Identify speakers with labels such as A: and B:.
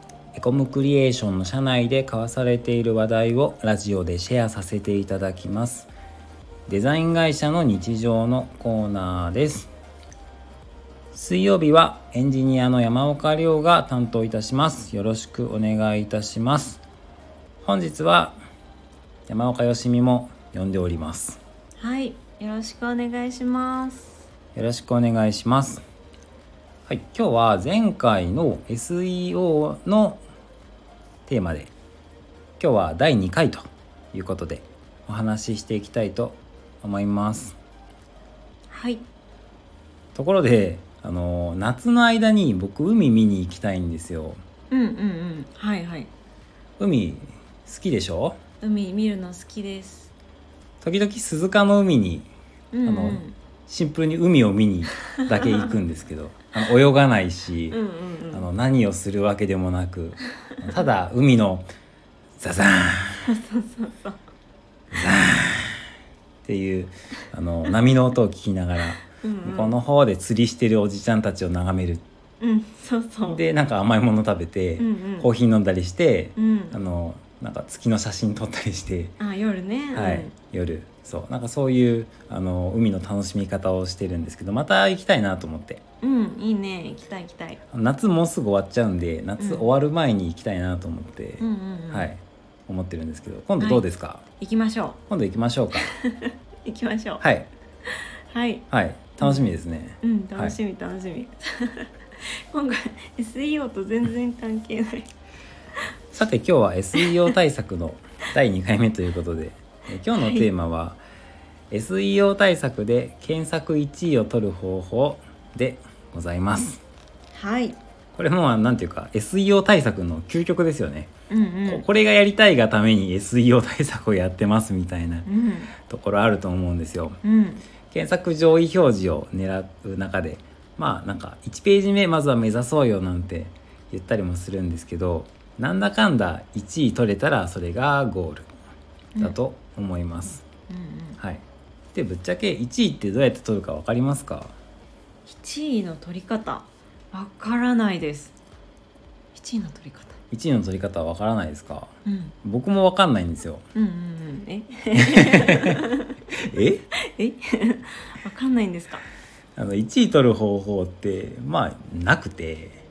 A: エコムクリエーションの社内で交わされている話題をラジオでシェアさせていただきますデザイン会社の日常のコーナーです水曜日はエンジニアの山岡亮が担当いたしますよろしくお願いいたします本日は山岡よしみも呼んでおります
B: はい、よろしくお願いします。
A: よろしくお願いします。はい、今日は前回の SEO のテーマで今日は第2回ということでお話ししていきたいと思います。
B: はい。
A: ところで、あの夏の間に僕海見に行きたいんですよ。
B: うんうんうん。はいはい。
A: 海好きでしょ？
B: 海見るの好きです。
A: 時々鈴鹿の海に
B: うん、うん。
A: あのシンプルに海を見にだけ行くんですけ ど、あの泳がないし、
B: うんうんうん。
A: あの何をするわけでもなく ただ海のザザーンザーンっていうあの波の音を聞きながら
B: うんうん、
A: 向こうの方で釣りしてるおじちゃんたちを眺める
B: うん、そうそう。
A: でなんか甘いもの食べて
B: うんうん。
A: コーヒー飲んだりして
B: うん。
A: あのなんか月の写真撮ったりして、
B: あ、夜ね。
A: はい、夜そうなんかそういうあの海の楽しみ方をしてるんですけどまた行きたいなと思って
B: うん。うん、いいね。行きたい行きたい。
A: 夏もうすぐ終わっちゃうんで夏
B: うん
A: 終わる前に行きたいなと思って。
B: うんうん、うん。
A: はい。、思ってるんですけど今度どうですか、
B: 行きましょ
A: 今度行きましょうか
B: う。行きましょう。
A: はい
B: はい。
A: はい楽しみですね、
B: うん、楽しみ、楽しみ。 今回 SEO と全然関係ない。
A: さて今日は SEO 対策 の第2回目ということでえ今日のテーマは、SEO 対策で検索1位を取る方法でございます
B: はい。
A: これもうなんていうか SEO 対策の究極ですよね、
B: うんう
A: こ
B: ん。
A: これがやりたいがために SEO 対策をやってますみたいな
B: うん。
A: ところあると思うんですよ
B: うん。
A: 検索上位表示を狙う中でまあなんか1ページ目まずは目指そうよなんて言ったりもするんですけどなんだかんだ1位取れたらそれがゴールだと思います、
B: うんうん。
A: はいでぶっちゃけ1位ってどうやって取るか分かりますか
B: 1位の取り方わからないです1位の取り方、
A: 1位の取り方は分からないですか
B: うん、
A: 僕も分かんないんですよ
B: うんうんうんえ
A: え
B: え わかんないんですか
A: あの1位取る方法ってまあなくて